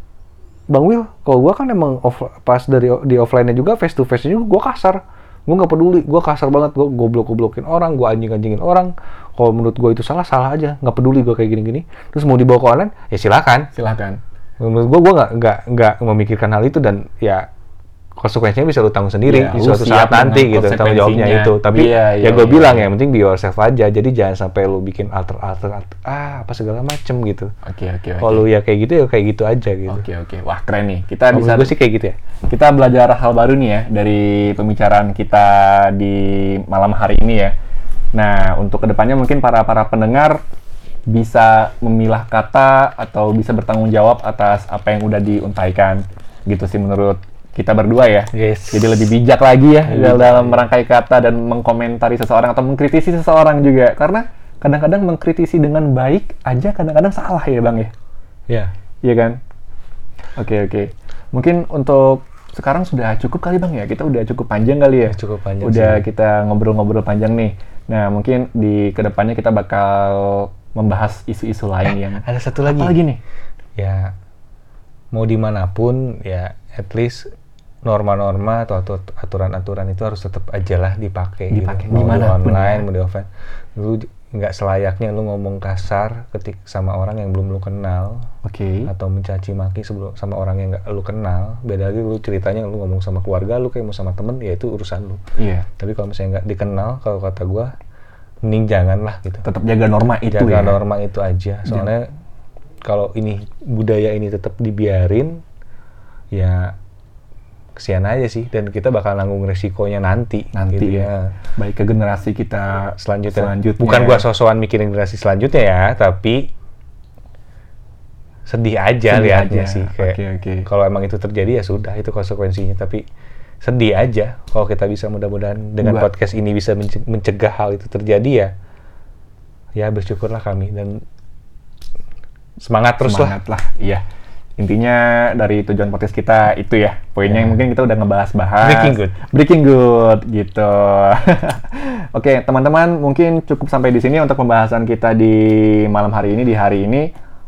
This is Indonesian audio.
Bang Will, kalau gua kan emang off- pas dari o- di offline-nya juga face to face-nya juga gua kasar. Gua nggak peduli, gua kasar banget, gua goblok-goblokin orang, gua anjing-anjingin orang. Kalau menurut gua itu salah, salah aja. nggak peduli gua kayak gini-gini. Terus mau dibawa ke online, ya silakan silakan menurut gua gua nggak nggak nggak memikirkan hal itu dan ya konsekuensinya bisa lu tanggung sendiri Ya, di lu suatu siap saat nanti dengan gitu tanggung jawabnya konsekuensinya. itu tapi Iya, iya, ya gue iya. bilang ya yang penting be yourself aja jadi jangan sampai lu bikin alter alter, alter- ah apa segala macem gitu oke oke oke kalau lu ya kayak gitu ya kayak gitu aja gitu Oke oke, wah keren nih. Kita Kalau bisa menurut gue sih kayak gitu ya kita belajar hal baru nih ya dari pembicaraan kita di malam hari ini ya. Nah untuk kedepannya mungkin para para pendengar bisa memilah kata atau bisa bertanggung jawab atas apa yang udah diuntaikan gitu sih menurut kita berdua ya. Yes. Jadi lebih bijak lagi ya Lebih bijak dalam merangkai kata dan mengkomentari seseorang atau mengkritisi seseorang juga karena kadang-kadang mengkritisi dengan baik aja kadang-kadang salah ya bang ya. ya Iya kan? Oke, oke. Mungkin untuk sekarang sudah cukup kali Bang ya. Kita udah cukup panjang kali ya. Udah cukup panjang Udah sih. kita ngobrol-ngobrol panjang nih. Nah, mungkin di kedepannya kita bakal membahas isu-isu lain yang ada satu lagi apa lagi nih? ya mau dimanapun ya at least norma-norma atau atu- aturan-aturan itu harus tetap aja lah dipakai Dipakai gitu. mau di dimanapun, online ya. mau di offline lu j- nggak selayaknya lu ngomong kasar ketik sama orang yang belum lu kenal Oke. atau mencaci maki sebelum sama orang yang nggak lu kenal beda lagi lu ceritanya lu ngomong sama keluarga lu kayak mau sama temen ya itu urusan lu Iya. tapi kalau misalnya nggak dikenal kalau kata gua mending jangan lah gitu Tetap jaga norma itu ya. jaga norma itu aja soalnya kalau ini budaya ini tetap dibiarin ya kesian aja sih dan kita bakal nanggung resikonya nanti Nanti gitu ya. Baik ke generasi kita selanjutnya. selanjutnya. bukan gua sosokan mikirin generasi selanjutnya ya tapi sedih aja Sedih liatnya aja. sih kayak Oke, oke. kalau emang itu terjadi ya sudah itu konsekuensinya tapi sedih aja kalau kita bisa mudah-mudahan dengan Gua- podcast ini bisa mence- mencegah hal itu terjadi ya ya bersyukurlah kami dan semangat terus Semangat lah. Iya. Intinya dari tujuan podcast kita itu ya. Poinnya yang mungkin kita udah ngebahas-bahas. Breaking good. Breaking good gitu. Oke, teman-teman mungkin cukup sampai di sini untuk pembahasan kita di malam hari ini di hari ini